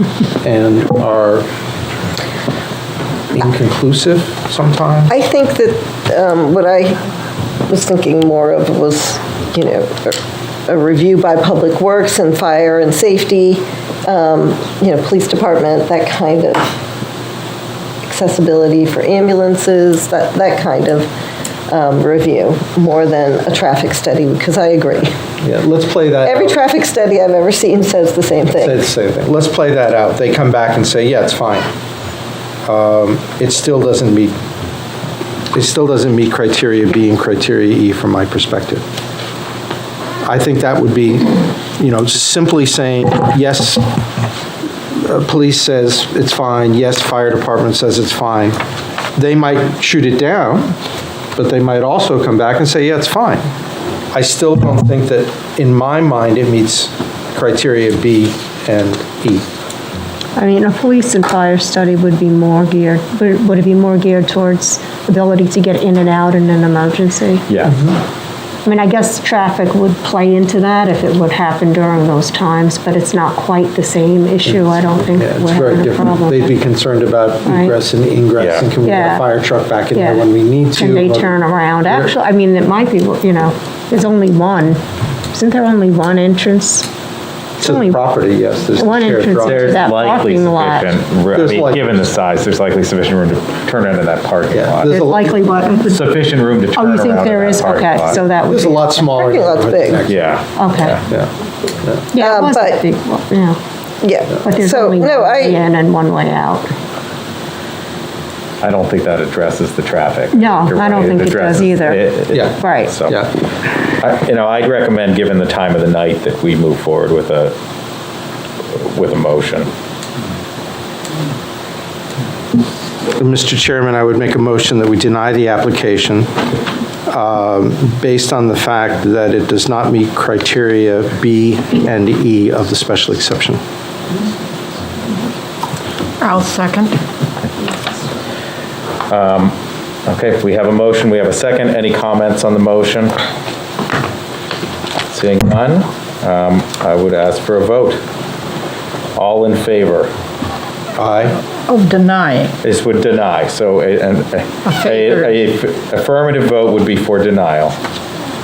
and are inconclusive sometimes. I think that um, what I was thinking more of was, you know, a review by Public Works and Fire and Safety, um, you know, Police Department, that kind of accessibility for ambulances, that, that kind of um, review, more than a traffic study, because I agree. Yeah, let's play that. Every out. Oh. traffic study I've ever seen says the same Say the thing. same thing. Let's play that out. They come back and say, yeah, it's fine. Um, It still doesn't meet, it still doesn't meet criteria B and criteria E from my perspective. I think that would be, you know, just simply saying, yes, uh, police says it's fine, yes, fire department says it's fine. They might shoot it down, but they might also come back and say, yeah, it's fine. I still don't think that, in my mind, it meets criteria B and E. I mean, a police and fire study would be more geared, would would it be more geared towards ability to get in and out in an emergency? Mm-hmm. Yeah, I mean, I guess traffic would play into that if it would happen during those times, but it's not quite the same issue. I don't think Yeah, it's we're very having a different. problem. They'd be concerned about Right. egress and ingress, and can we get a Yeah. fire truck back in there Yeah. when we need to? And they but- turn around. Actually, I mean, it might be, you know, there's only one. Isn't there only one entrance? To the only property, yes, there's. one shared entrance drive. there. there's That likely parking lot. sufficient, room- I There's mean, like- given the size, there's likely sufficient room to turn into that parking Yeah, lot. there's There's a- likely what? Oh, Sufficient room to turn you around in think there that is? parking Okay, lot. so that would There's be. a lot smaller. Parking lot's neighborhood big. than that. Yeah, Okay. Yeah, Yeah, it Um, was a but- big one, yeah. Yeah. But there's So, only no, one I- way in and one way out. I don't think that addresses the traffic. No, You're I don't right, think it does addresses- either. it- it- Yeah. Right. So- yeah. I- You know, I'd recommend, given the time of the night, that we move forward with a, with a motion. Mr. Chairman, I would make a motion that we deny the application um, based on the fact that it does not meet criteria B and E of the special exception. I'll second. Okay, we have a motion, we have a second. Any comments on the motion? Seeing none, um, I would ask for a vote. All in favor? Aye. Oh, denying. This would deny, so a- an- a- favor. a a affirmative vote would be for denial.